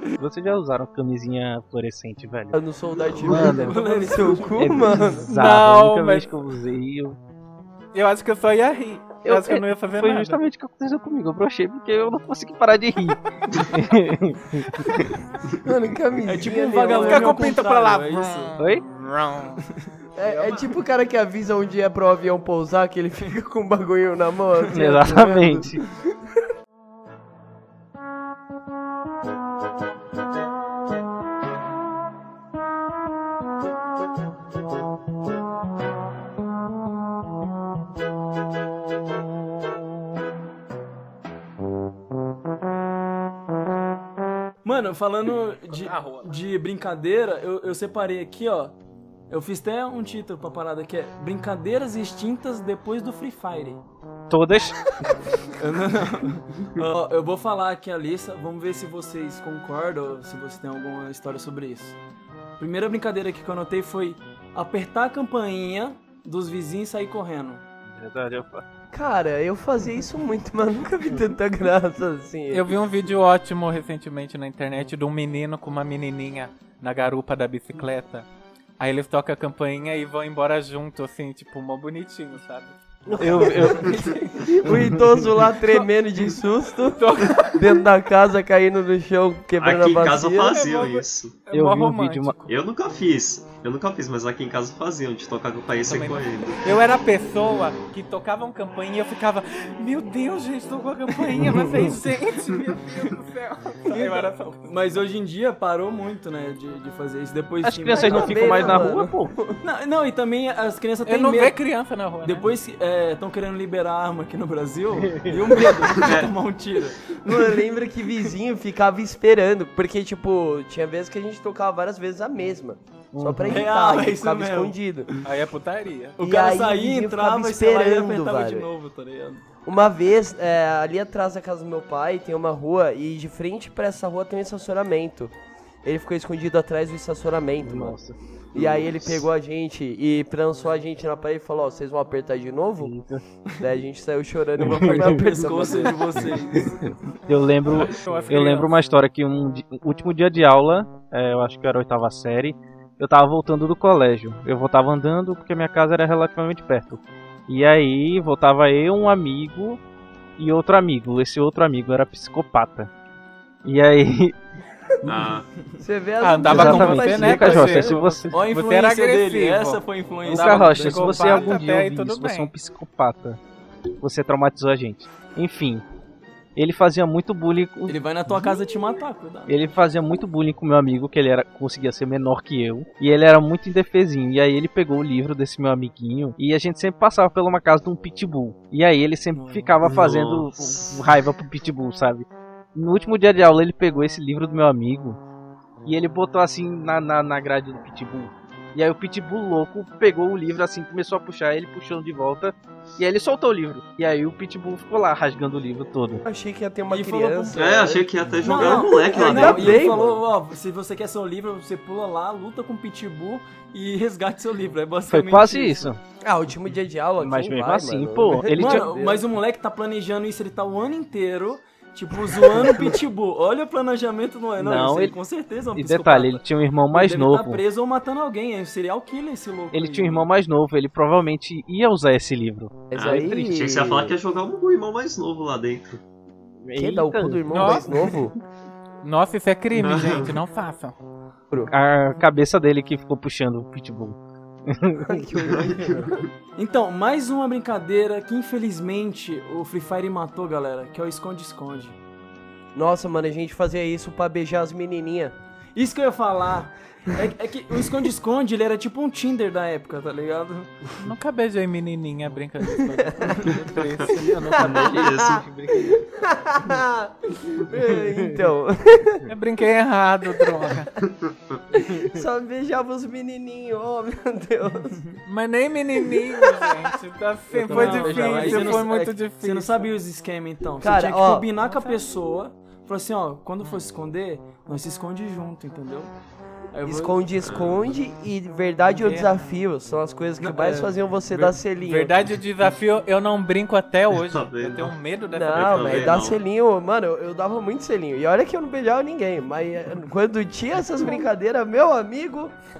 Vocês já usaram camisinha fluorescente, velho? Eu não sou da Mano. É Ativa, tomando no seu cu, mano. bizarro, a Uh, Não, única mas- vez que eu usei, eu... Eu acho que eu só ia rir. Eu, Eu- é, acho que eu não ia fazer foi é nada. justamente o que aconteceu comigo. Eu brochei porque eu não consegui parar de rir. Mano, camisinha. É tipo um neon, vagalume né? Fica com ao o pinto pra lá. contrário, é isso? Oi? Vrum. É, é tipo o cara que avisa onde é pro avião pousar, que ele fica com o bagulho na mão. assim, Exatamente. Mano, falando de, de brincadeira, eu, eu separei aqui, ó. Eu fiz até um título pra parada que é Brincadeiras extintas depois do Free Fire. todas. Ó, eu vou falar aqui a lista, vamos ver se vocês concordam, ou se você tem alguma história sobre isso. Primeira brincadeira aqui que eu anotei foi apertar a campainha dos vizinhos e sair correndo. Verdade, eu falo. Cara, eu fazia isso muito, mas nunca vi tanta graça assim. Eu vi um vídeo ótimo recentemente na internet de um menino com uma menininha na garupa da bicicleta. Aí eles tocam a campainha e vão embora junto, assim, tipo, mó bonitinho, sabe? Eu, eu, O idoso lá tremendo de susto, dentro da casa, caindo no chão, quebrando Aqui em a casa bacia. né, faziam É uma- isso. É eu mó vi um vídeo. romântico. Uma... Eu nunca fiz. Eu nunca fiz, mas aqui em casa faziam de tocar campainha e sair Também não. correndo. Eu era a pessoa que tocava uma campainha e eu ficava, meu Deus, gente, tocou a campainha, mas aí, gente, meu Deus do céu. Eu era só- Mas hoje em dia parou muito, né, de, de fazer isso. Depois As que- crianças não também, ficam mais na mano. rua, pô. Não, não, e também as crianças Eu têm não medo. vejo criança na rua. né? Depois estão querendo liberar arma aqui no Brasil, e o medo de tomar um tiro. Mano, eu lembro que vizinho ficava esperando, porque, tipo, tinha vezes que a gente tocava várias vezes a mesma. Só pra irritar, Real, é que isso ficava mesmo. escondido. Aí é putaria. O E cara aí, saía, eu ficava entrava, e sei lá, e esperando, apertava de velho. novo, tá ligado? Uma vez, é, ali atrás da casa do meu pai, tem uma rua, e de frente pra essa rua tem um estacionamento. Ele ficou escondido atrás do estacionamento, mano. Nossa. E aí ele pegou a gente e trançou a gente na parede e falou, ó, vocês vão apertar de novo? Daí a gente saiu chorando. Eu vou e foi apertar o apertando. pescoço de vocês. Eu lembro, eu lembro uma história que um di- um último dia de aula, é, eu acho que era a oitava série, eu tava voltando do colégio. Eu voltava andando porque minha casa era relativamente perto. E aí voltava eu, um amigo e outro amigo. Esse outro amigo era psicopata. E aí, Ah, Você vê as Ah, andava com exatamente, você, né, Dica Cachê? Rocha, se você, Ó a Você influência era dele, agressivo. essa foi a influência. Luca Dava Rocha, se você psicopata, algum dia até aí ouvir tudo isso, você é bem. um psicopata. Você traumatizou a gente. Enfim, ele fazia muito bullying. com- Ele vai na tua casa te matar, cuidado. Ele fazia muito bullying com meu amigo, que ele era conseguia ser menor que eu, e ele era muito indefesinho. E aí ele pegou o livro desse meu amiguinho, e a gente sempre passava pela uma casa de um pitbull. E aí ele sempre ficava fazendo Nossa. raiva pro pitbull, sabe? No último dia de aula ele pegou esse livro do meu amigo e ele botou assim na, na, na grade do pitbull. E aí o pitbull louco pegou o livro assim, começou a puxar, ele puxou de volta e aí ele soltou o livro. E aí o pitbull ficou lá rasgando o livro todo. Achei que ia ter uma E falou criança. é, achei que ia até jogar Não, é o moleque lá ainda não, dentro. e bem, ele falou, ó, se você quer seu livro, você pula lá, luta com o Pitbull e resgate seu livro. É Foi basicamente quase isso. Ah, último dia de aula, Mas quem mesmo vai, assim, mano? pô, ele tinha- Mano, mas o moleque tá planejando isso, ele tá o ano inteiro, tipo, zoando o Pitbull. Olha o planejamento do ano. Não, Não, ele, ele- com certeza é um E psicopata. detalhe, ele tinha um irmão mais deve novo. tá preso ou matando alguém, é um serial killer esse louco. Ele aí. Uhum. tinha um irmão mais novo, ele provavelmente ia usar esse livro. Mas Ah, aí... Achei que você ia falar que ia jogar o irmão mais novo lá dentro. Quem é dá o cu do irmão mais Nossa. novo? Nossa, isso é crime, Não. gente, não façam. A cabeça dele que ficou puxando o pitbull. Que horror. Então, mais uma brincadeira que infelizmente o Free Fire matou, galera, que é o esconde-esconde. Nossa, mano, a gente fazia isso pra beijar as menininhas. Isso que eu ia falar. É, é que o esconde-esconde, ele era tipo um Tinder da época, tá ligado? Nunca beijei menininha brincando com isso. Tô triste, eu nunca beijei. tipo Isso. então, Eu brinquei errado, droga. só beijava os menininhos, oh meu Deus. Mas nem menininho, gente. Tá assim, foi Não, difícil, Java, aí você não- foi é muito que difícil. Você não sabia os esquemas, então. Cara, você tinha que ó. combinar com a pessoa. Falou assim, ó, quando for se esconder, nós se esconde junto, entendeu? Aí eu vou- É Esconde, esconde e verdade ou É. desafio são as coisas que Não, mais é, faziam você ver- dar selinho. Verdade, o desafio eu não brinco até hoje. Eu também Eu tenho não. medo dessa Não, Eu mas também dar não. selinho, mano, eu, eu dava muito selinho. E olha que eu não beijava ninguém, mas eh, quando tinha essas brincadeiras, meu amigo,